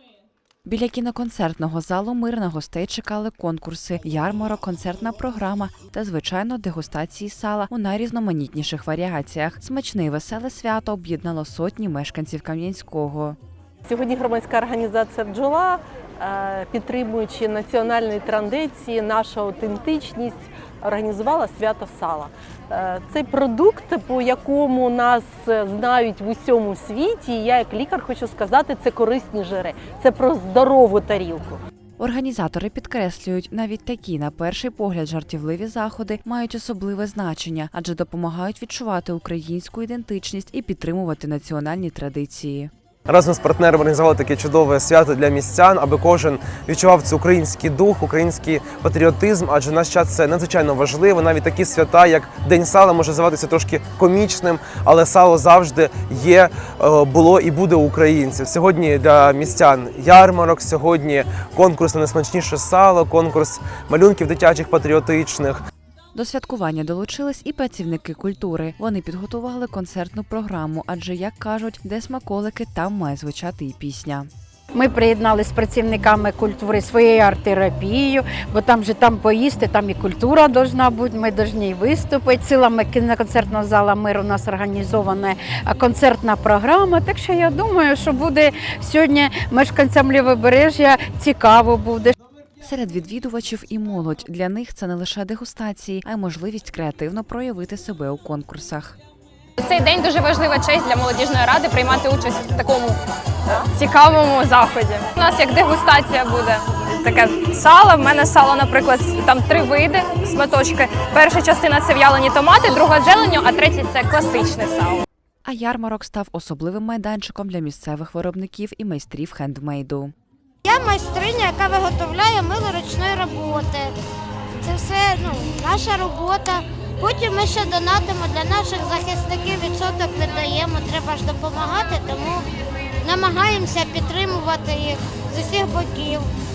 Біля кіноконцертного залу мир гостей чекали конкурси, ярмарок, концертна програма та, звичайно, дегустації сала у найрізноманітніших варіаціях. Смачне і веселе свято об'єднало сотні мешканців Кам'янського. Сьогодні громадська організація бджола, підтримуючи національні традиції, нашу аутентичність, організувала свято сала. Е, Цей продукт, по якому нас е, знають в усьому світі, я як лікар хочу сказати, це корисні жири, це про здорову тарілку. Організатори підкреслюють, навіть такі, на перший погляд, жартівливі заходи мають особливе значення, адже допомагають відчувати українську ідентичність і підтримувати національні традиції. Разом з партнером організували таке чудове свято для містян, аби кожен відчував цей український дух, український патріотизм. Адже наш час це надзвичайно важливо. Навіть такі свята, як День сала, може здаватися трошки комічним, але сало завжди є, е, було і буде українців. Сьогодні для містян ярмарок. Сьогодні конкурс на найсмачніше сало, конкурс малюнків дитячих патріотичних. До святкування долучились і працівники культури. Вони підготували концертну програму, адже, як кажуть, де смаколики, там має звучати і пісня. Ми приєдналися з працівниками культури своєю арт-терапією, бо там же там поїсти, там і культура должна бути. Ми повинні виступити. Силами кіноконцертного зала мир у нас організована концертна програма. Так що я думаю, що буде сьогодні мешканцям лівобережжя цікаво буде. Серед відвідувачів і молодь для них це не лише дегустації, а й можливість креативно проявити себе у конкурсах. Цей день дуже важлива честь для молодіжної ради приймати участь в такому цікавому заході. У нас як дегустація буде таке сало. В мене сало, наприклад, там три види сматочки. Перша частина це в'ялені томати, друга зеленю, а третя це класичне сало. А ярмарок став особливим майданчиком для місцевих виробників і майстрів хендмейду. Я майстриня, яка виготовляє мило ручної роботи. Це все ну, наша робота. Потім ми ще донатимо для наших захисників, відсоток віддаємо. Треба ж допомагати, тому намагаємося підтримувати їх з усіх боків.